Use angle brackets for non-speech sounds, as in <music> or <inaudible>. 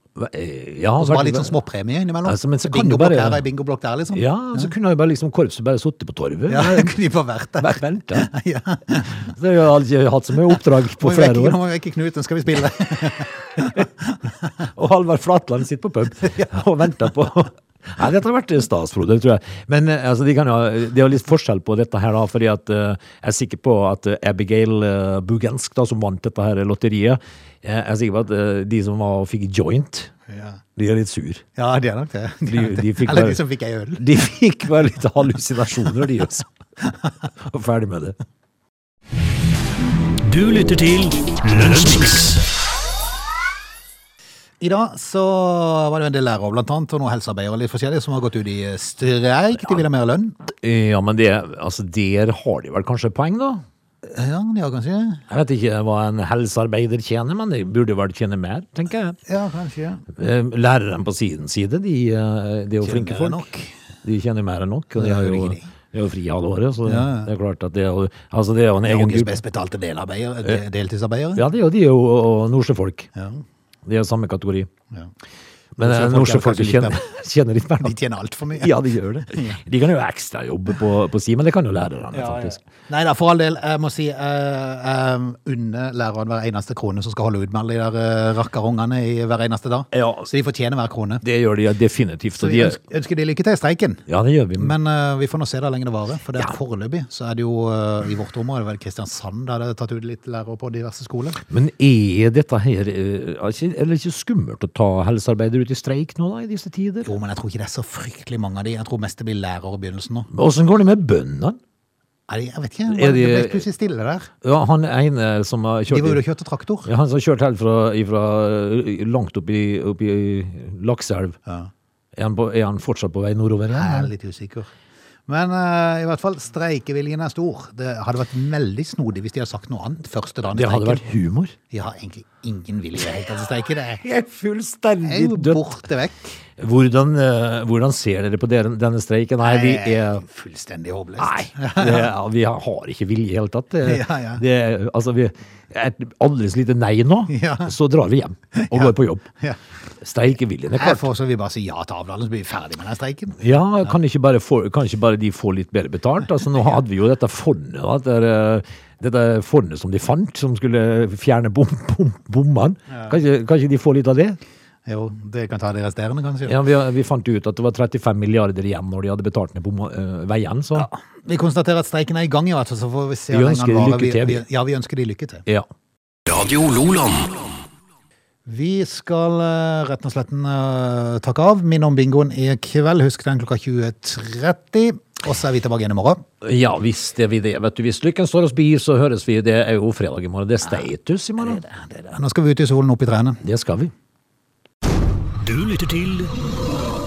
Hva- eh, ja Og så bare litt sånn småpremie innimellom. Altså, men så kan du bingoblokk bare- her og bingoblokk der, liksom. Ja, så kunne jo bare liksom korpset bare sittet på torvet. Ja, Bare- kunne <laughs> de bare vært der. Bare vent, da. <laughs> Ja. Så har jeg aldri hatt så mye oppdrag Må på vi flere vekke, nå år. må vi vekke Knut, nå skal vi <laughs> spille. Og Halvard Flatland sitter på pub og venter på Nei, dette har vært stas, Frode, det tror jeg. Men eh, altså, de kan jo, det er jo litt forskjell på dette her, da, fordi at eh, jeg er sikker på at eh, Abigail eh, Bugansk, da, som vant dette her lotteriet, jeg er sikker på at eh, de som var og fikk joint, Ja, de er litt sur. ja det er nok det. De, De- de fikk Eller bare- de som fikk ei øl. De fikk bare litt hallusinasjoner, de også. Og ferdig med det. Du lytter til Lunsjmix. I dag så var det jo en del lærere, blant annet, og noen helsearbeidere litt forskjellige, som har gått ut i streik. De vil ha mer lønn. Ja, men det, altså, der har de vel kanskje et poeng, da? Ja, ja, kanskje. Jeg vet ikke hva en helsearbeider tjener, men de burde vel tjene mer, tenker jeg. Ja, kanskje. Eh, Lærerne på sin side, de, eh, de er jo flinke mer enn folk. nok. De tjener mer enn nok, og de Det er har jo jo, riktig. de har jo fri halve året, så Ja, ja. det er klart at det er jo altså det er jo en egen Norges gruppe. best betalte delarbeidere, de- deltidsarbeidere. Ja, det er jo de er jo og nordsjøfolk. Ja. De er samme kategori. Ja. Men eh, Nordsjøfolk er nordsjøfolk kanskje litt tjener, <laughs> tjener litt mer. De tjener altfor mye. Ja, de gjør det. De kan jo ekstrajobbe på, på si, men det kan jo lærerne, faktisk. Nei da, for all del. Jeg må si eh, eh, unne læreren hver eneste krone som skal holde ut med alle de der eh, rakkerungene i hver eneste dag. Ja. altså, Så de fortjener hver krone. Det gjør de ja, definitivt. Så Og vi Eh, de, er- ønsker, ønsker de lykke til i streiken. ja, det gjør vi. Men eh, vi får nå se da lenge det varer. For det er Ja. foreløpig så er det jo eh, i vårt område vel Kristiansand der det er tatt ut litt lærere på diverse skoler. Men er dette her eh, er ikke- er det ikke skummelt å ta helsearbeidere ut i streik nå, da, i disse tider? Jo, men jeg tror ikke det er så fryktelig mange av de. Jeg tror mest det blir lærere i begynnelsen nå. Åssen går det med bøndene? Er de, jeg vet ikke. Er Er de- Det ble plutselig stille der. Ja, han ene som har De var kjørt ute og kjørte traktor. ja, Han som har kjørt helt fra, ifra eh, langt opp i, opp i Lakselv. Ja. Er han, på, er han fortsatt på vei nordover? Jeg Ja? er litt usikker. Men eh, i hvert fall, streikeviljen er stor. Det hadde vært veldig snodig hvis de hadde sagt noe annet første dagen. i Det hadde streiken. vært humor. De har egentlig ingen vilje i det hele tatt til å streike. Det <laughs> er- Jeg er er fullstendig jo borte vekk. Hvordan, eh, hvordan ser dere på dere, denne streiken? Nei, vi er fullstendig håpløst. Nei, <laughs> det, er- vi har- har ikke vilje i det hele tatt. Det, <laughs> Ja, ja. det, er- altså, vi er et aldri så lite nei nå, <laughs> Ja. så drar vi hjem og går på jobb. Ja. Streikeviljen er Jeg klart. foreslår vi bare sier ja til avtalen, så blir vi ferdig med den streiken. Ja, kan ikke, bare få, kan ikke bare de få litt bedre betalt? <laughs> Altså, nå hadde vi jo dette fondet, da, dette, eh, dette fondet som de fant, som skulle fjerne bom, <laughs> bom, bommene. Kan, ikke- kan ikke de få litt av det? Jo, det kan ta de resterende, kanskje. Ja, vi, vi fant jo ut at det var 35 milliarder igjen når de hadde betalt ned bom, eh, veien, så... Vi konstaterer at streiken er i gang, i hvert fall. Så får vi se Vi hvor lenge ønsker den de varer. lykke Vi- til, vi- vi. Ja, vi ønsker de lykke til. Ja. Radio Loland. Vi skal eh, rett og slett eh, takke av. Minn om bingoen i kveld. Husk den klokka 20.30. Og så er vi tilbake igjen i morgen. Ja visst er vi det. Vet du, Hvis lykken står oss bi, så høres vi. Det er jo fredag i morgen. Det er status i morgen. Nå skal vi ut i solen, opp i trærne. Det skal vi. Du lytter til